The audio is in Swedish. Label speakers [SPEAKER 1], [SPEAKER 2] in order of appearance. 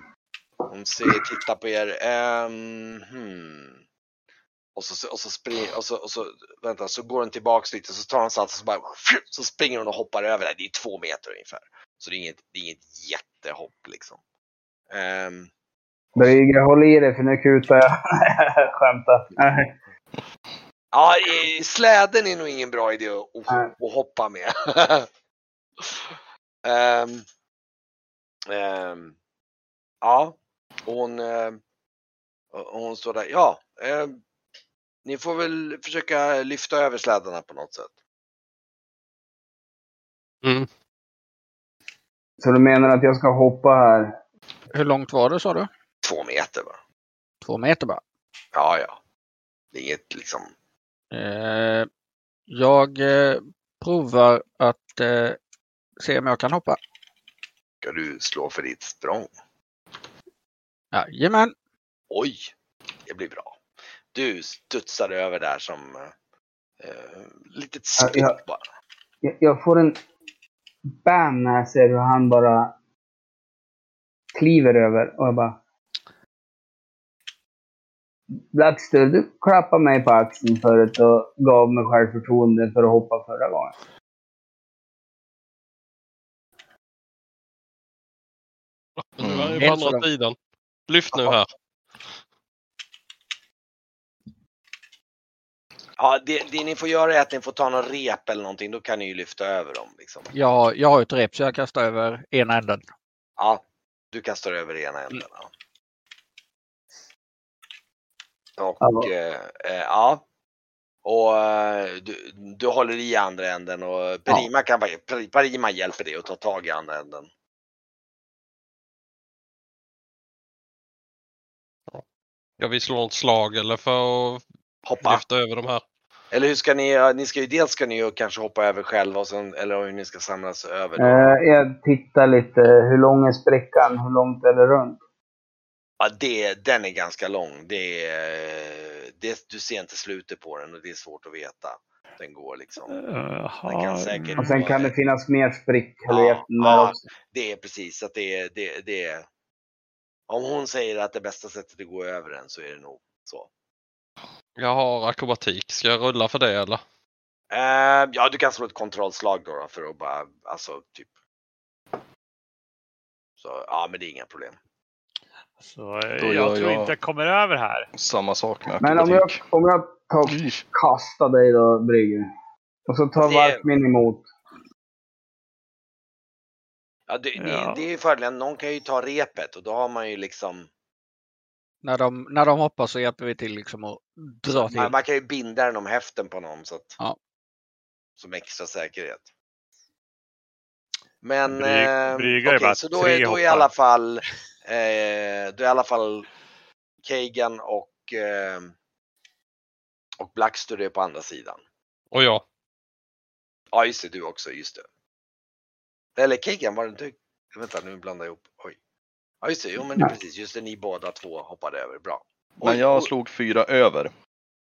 [SPEAKER 1] hon ser, tittar på er. ehm, hmm. Och så, och så springer, och så, och så, vänta, så går hon tillbaks lite så tar hon sats och så bara, så springer hon och hoppar över. Det är två meter ungefär. Så det är inget, det är inget jättehopp liksom. Ehm,
[SPEAKER 2] Brygge, håll i dig för nu kutar jag. Skämtar.
[SPEAKER 1] Ja, släden är nog ingen bra idé att, att, att hoppa med. Ehm, ehm, ja, och hon, och hon står där. Ja, ehm, ni får väl försöka lyfta över slädarna på något sätt.
[SPEAKER 3] Mm.
[SPEAKER 2] Så du menar att jag ska hoppa här?
[SPEAKER 4] Hur långt var det sa du?
[SPEAKER 1] Två meter bara.
[SPEAKER 4] Två meter bara.
[SPEAKER 1] Ja, ja. Det är inget liksom.
[SPEAKER 4] Eh, jag eh, provar att eh, se om jag kan hoppa.
[SPEAKER 1] Ska du slå för ditt språng?
[SPEAKER 4] Jajamän.
[SPEAKER 1] Oj, det blir bra. Du studsar över där som eh, litet
[SPEAKER 2] Ja,
[SPEAKER 1] spring
[SPEAKER 2] ja.
[SPEAKER 1] bara.
[SPEAKER 2] Jag, jag får en bam när jag ser hur han bara kliver över och jag bara... Blackster, du klappade mig på axeln förut och gav mig självförtroende för att hoppa förra gången.
[SPEAKER 5] Mm.
[SPEAKER 3] är på andra sidan. Lyft nu här.
[SPEAKER 1] Ja, det, det ni får göra är att ni får ta någon rep eller någonting. Då kan ni ju lyfta över dem. Liksom.
[SPEAKER 4] Jag, jag har ett rep så jag kastar över ena änden.
[SPEAKER 1] Ja, du kastar över ena änden. Ja. Och
[SPEAKER 2] Ja.
[SPEAKER 1] eh, eh, ja. Och eh, du, du håller i andra änden och Perima, kan, Perima hjälper dig att ta tag i andra änden.
[SPEAKER 3] Jag vill slå ett slag eller för att
[SPEAKER 1] Hoppa.
[SPEAKER 3] lyfta över de här.
[SPEAKER 1] Eller hur ska ni? Ni ska ju dels ska ni ju kanske hoppa över själva och sen, eller hur ni ska samlas över. Då.
[SPEAKER 2] Eh, jag tittar lite. Hur lång är sprickan? Hur långt är det runt?
[SPEAKER 1] Ja, det, den är ganska lång. Det, det, du ser inte slutet på den och det är svårt att veta. Den går liksom. Den kan säkert-
[SPEAKER 2] Och sen kan det finnas mer sprickhöljen
[SPEAKER 1] Ja, ja. Det är precis att det det, det. Om hon säger att det bästa sättet att gå över den så är det nog så.
[SPEAKER 3] Jag har akrobatik. Ska jag rulla för det eller?
[SPEAKER 1] Eh, ja, du kan slå ett kontrollslag då, då för att bara, alltså typ. Så ja, men det är inga problem.
[SPEAKER 6] Så eh,
[SPEAKER 5] Då
[SPEAKER 6] jag
[SPEAKER 5] gör
[SPEAKER 6] tror
[SPEAKER 5] jag-
[SPEAKER 6] inte jag kommer över här.
[SPEAKER 5] Samma sak med
[SPEAKER 2] Men om jag, om jag tar
[SPEAKER 5] Oj.
[SPEAKER 2] kasta dig då, Brygge. Och så tar
[SPEAKER 1] Det-
[SPEAKER 2] Varkmin emot.
[SPEAKER 1] Ja, det, det,
[SPEAKER 6] Ja.
[SPEAKER 1] det är ju fördelen. Någon kan ju ta repet och då har man ju liksom.
[SPEAKER 4] När de, när de hoppar så hjälper vi till liksom att dra till.
[SPEAKER 1] Man, man kan ju binda den om häften på någon så att.
[SPEAKER 4] Ja.
[SPEAKER 1] Som extra säkerhet. Men.
[SPEAKER 6] Bry-
[SPEAKER 1] Eh, okej,
[SPEAKER 6] bara
[SPEAKER 1] så då är, då är i
[SPEAKER 6] hoppar.
[SPEAKER 1] alla fall. Eh, då är i alla fall. Kagan och. Eh, och Blackster är på andra sidan.
[SPEAKER 3] Och jag.
[SPEAKER 1] Ja, just det, du också, just det. Eller Kagan, var det inte? Vänta, nu blandar jag ihop. Oj. Ja, just det, jo men det är precis, just det, ni båda två hoppade över, bra. Oj,
[SPEAKER 5] Men jag
[SPEAKER 1] oj.
[SPEAKER 5] slog fyra över.